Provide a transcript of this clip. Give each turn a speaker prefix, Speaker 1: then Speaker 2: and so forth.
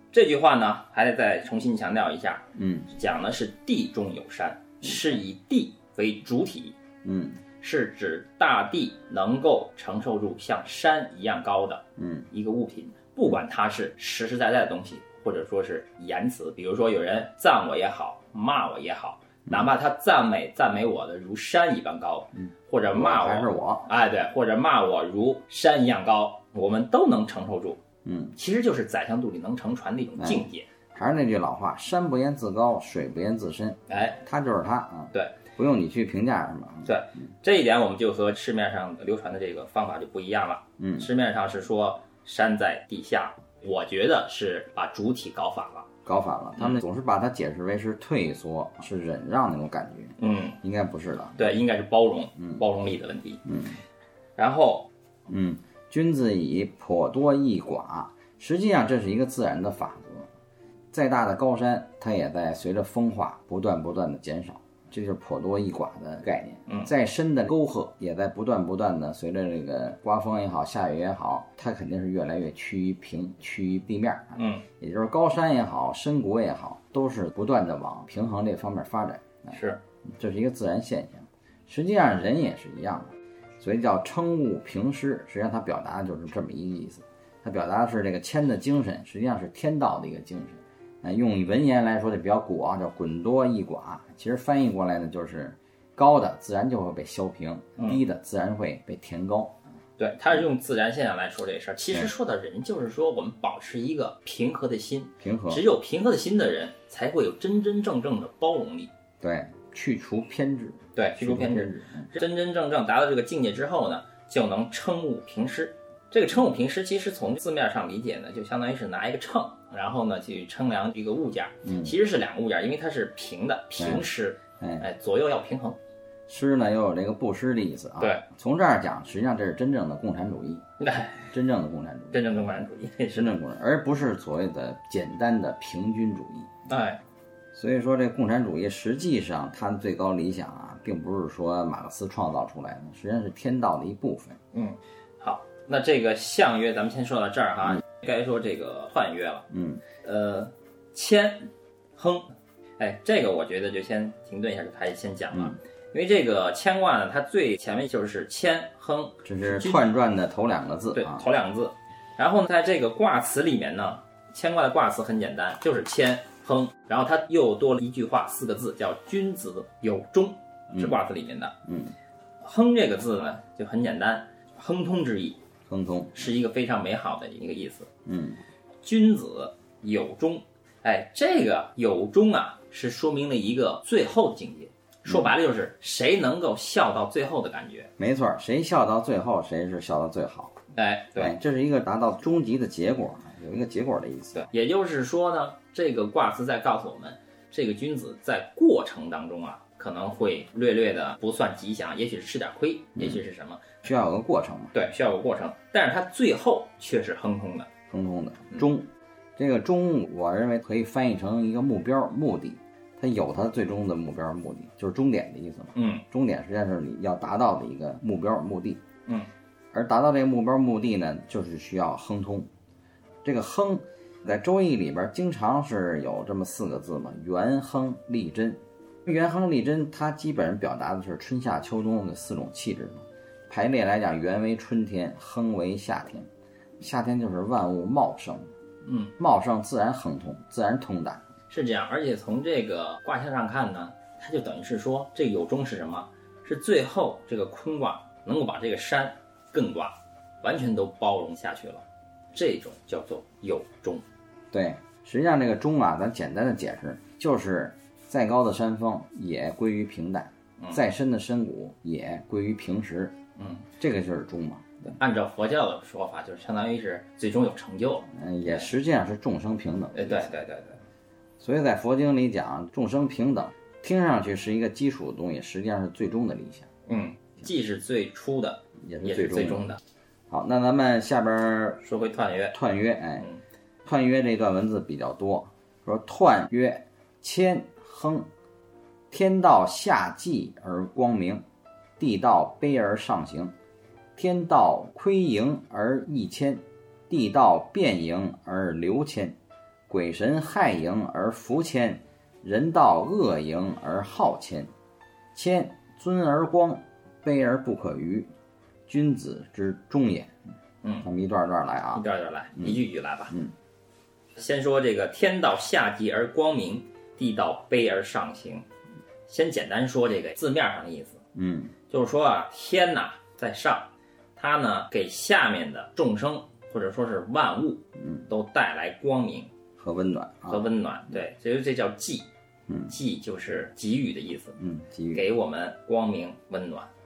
Speaker 1: 这句话呢，还得再重新强调一下，
Speaker 2: 嗯
Speaker 1: 讲的是地中有山，是以地为主体，
Speaker 2: 嗯
Speaker 1: 是指大地能够承受住像山一样高的
Speaker 2: 嗯
Speaker 1: 一个物品，不管它是实实在在的东西，或者说是言辞，比如说有人赞我也好，骂我也好，哪怕他赞美赞美我的如山一般高，或者骂
Speaker 2: 还是
Speaker 1: 我，
Speaker 2: 嗯我，
Speaker 1: 哎对，或者骂我如山一样高，我们都能承受住，
Speaker 2: 嗯，
Speaker 1: 其实就是宰相肚里能乘船的一种境界。
Speaker 2: 还是那句老话，山不言自高，水不言自深，
Speaker 1: 哎，
Speaker 2: 他就是他啊，
Speaker 1: 对，
Speaker 2: 不用你去评价什么，啊
Speaker 1: 对这一点，我们就和市面上流传的这个方法就不一样了。
Speaker 2: 嗯
Speaker 1: 市面上是说山在地下，我觉得是把主体搞反了。
Speaker 2: 搞反了，他们总是把它解释为是退缩、是忍让那种感觉，
Speaker 1: 嗯，
Speaker 2: 应该不是的。
Speaker 1: 对，应该是包容，
Speaker 2: 嗯
Speaker 1: 包容力的问题。
Speaker 2: 嗯，
Speaker 1: 然后
Speaker 2: 嗯，君子以颇多益寡，实际上这是一个自然的法则。再大的高山，它也在随着风化不断不断的减少，这就是颇多益寡的概念。
Speaker 1: 嗯
Speaker 2: 再深的沟壑也在不断不断的随着这个刮风也好，下雨也好，它肯定是越来越趋于平，趋于地面儿。啊
Speaker 1: 嗯，
Speaker 2: 也就是高山也好，深谷也好，都是不断的往平衡这方面发展。
Speaker 1: 是
Speaker 2: 这是一个自然现象。实际上人也是一样的，所以叫称物平施。实际上它表达的就是这么一个意思，它表达的是这个谦的精神，实际上是天道的一个精神。呃，用文言来说就比较古啊，叫滚多益寡。其实翻译过来呢，就是高的自然就会被削平，
Speaker 1: 嗯
Speaker 2: 低的自然会被填高。
Speaker 1: 对，他是用自然现象来说这事儿。其
Speaker 2: 嗯
Speaker 1: 实说到人，就是说我们保持一个平和的心，
Speaker 2: 平和
Speaker 1: 只有平和的心的人，才会有真真正正的包容力。
Speaker 2: 对，去除偏执，
Speaker 1: 对，去除偏执。
Speaker 2: 执。嗯
Speaker 1: 真真正正达到这个境界之后呢，就能称物平施。这个称物平施，其实从字面上理解呢，就相当于是拿一个秤，然后呢去称量一个物件儿，
Speaker 2: 嗯
Speaker 1: 其实是两个物件儿，因为它是平的，平施，
Speaker 2: 哎
Speaker 1: 哎，左右要平衡。
Speaker 2: 诗呢又有这个布施的意思啊。
Speaker 1: 对，
Speaker 2: 从这儿讲，实际上这是真正的共产主义，
Speaker 1: 哎
Speaker 2: 真正的共产主义，
Speaker 1: 真正的共产主义
Speaker 2: 真正共产，而不是所谓的简单的平均主义。
Speaker 1: 哎，
Speaker 2: 所以说，这共产主义实际上它的最高理想啊，并不是说马克思创造出来的，实际上是天道的一部分。
Speaker 1: 嗯，好，那这个相约咱们先说到这儿哈，该说这个幻约了。
Speaker 2: 嗯，
Speaker 1: 呃，谦，亨，哎，这个我觉得就先停顿一下，就开始先讲了。
Speaker 2: 嗯
Speaker 1: 因为这个谦卦呢，它最前面就是谦亨，
Speaker 2: 这是串转的头两个字
Speaker 1: 对，
Speaker 2: 啊。
Speaker 1: 头两个字。然后呢，在这个卦辞里面呢，谦卦的卦辞很简单，就是谦亨。然后它又多了一句话，四个字叫“君子有忠”，是卦辞里面的。
Speaker 2: 嗯，
Speaker 1: 亨这个字呢就很简单，亨通之意，
Speaker 2: 亨通。
Speaker 1: 是一个非常美好的一个意思。
Speaker 2: 嗯，
Speaker 1: 君子有忠，哎，这个有忠啊，是说明了一个最后的境界。说白了就是谁能够笑到最后的感觉。
Speaker 2: 没错，谁笑到最后，谁是笑到最好。
Speaker 1: 哎，对
Speaker 2: 哎，这是一个达到终极的结果，啊有一个结果的意思。
Speaker 1: 对，也就是说呢，这个卦辞在告诉我们，这个君子在过程当中啊，可能会略略的不算吉祥，也许是吃点亏，也许是什么，
Speaker 2: 需要有个过程嘛，
Speaker 1: 对，需要有过程，但是他最后却是亨通的。
Speaker 2: 亨通的
Speaker 1: 嗯
Speaker 2: 终。这个终，我认为可以翻译成一个目标、目的。它有它最终的目标、目的，就是终点的意思嘛。
Speaker 1: 嗯
Speaker 2: 终点实际上是你要达到的一个目标、目的。
Speaker 1: 嗯，
Speaker 2: 而达到这个目标、目的呢，就是需要亨通。这个亨，在《周易》里边经常是有这么四个字嘛：元亨利贞。元亨利贞，它基本上表达的是春夏秋冬的四种气质嘛。排列来讲，元为春天，亨为夏天。夏天就是万物茂盛，
Speaker 1: 嗯，
Speaker 2: 茂盛自然亨通，自然通达。
Speaker 1: 是这样，而且从这个卦象上看呢，它就等于是说，这个有中是什么？是最后这个坤卦能够把这个山艮卦完全都包容下去了，这种叫做有中。
Speaker 2: 对，实际上这个中啊，咱简单的解释就是，再高的山峰也归于平坦，再深的深谷也归于平实。
Speaker 1: 嗯，
Speaker 2: 这个就是中嘛，
Speaker 1: 按照佛教的说法，就是相当于是最终有成就了。
Speaker 2: 嗯，也实际上是众生平等。
Speaker 1: 哎，对对对对，
Speaker 2: 所以在佛经里讲众生平等，听上去是一个基础的东西，实际上是最终的理想，
Speaker 1: 嗯，既是最初的，
Speaker 2: 也
Speaker 1: 也
Speaker 2: 是
Speaker 1: 是
Speaker 2: 最
Speaker 1: 最
Speaker 2: 终的。
Speaker 1: 终的。
Speaker 2: 好，那咱们下边儿
Speaker 1: 说回彖曰，
Speaker 2: 彖曰，哎
Speaker 1: 嗯，
Speaker 2: 彖曰这段文字比较多，说彖曰：谦亨，天道下济而光明，地道卑而上行，天道亏盈而益谦，地道变盈而流谦，鬼神害盈而福谦，人道恶盈而好谦。谦尊而光，卑而不可逾，君子之忠也。
Speaker 1: 嗯，
Speaker 2: 咱们一段一段来啊
Speaker 1: 一。段一段来，一句一句来吧。嗯，先说这个天道下济而光明，地道卑而上行。先简单说这个字面上的意思，
Speaker 2: 嗯。
Speaker 1: 就是说啊，天呐在上，它呢给下面的众生或者说是万物，嗯，都带来光明
Speaker 2: 和温暖啊
Speaker 1: 和，温暖。对，所以这叫济。
Speaker 2: 嗯
Speaker 1: 济就是给予的意思，
Speaker 2: 嗯，给予
Speaker 1: 给我们光明温暖。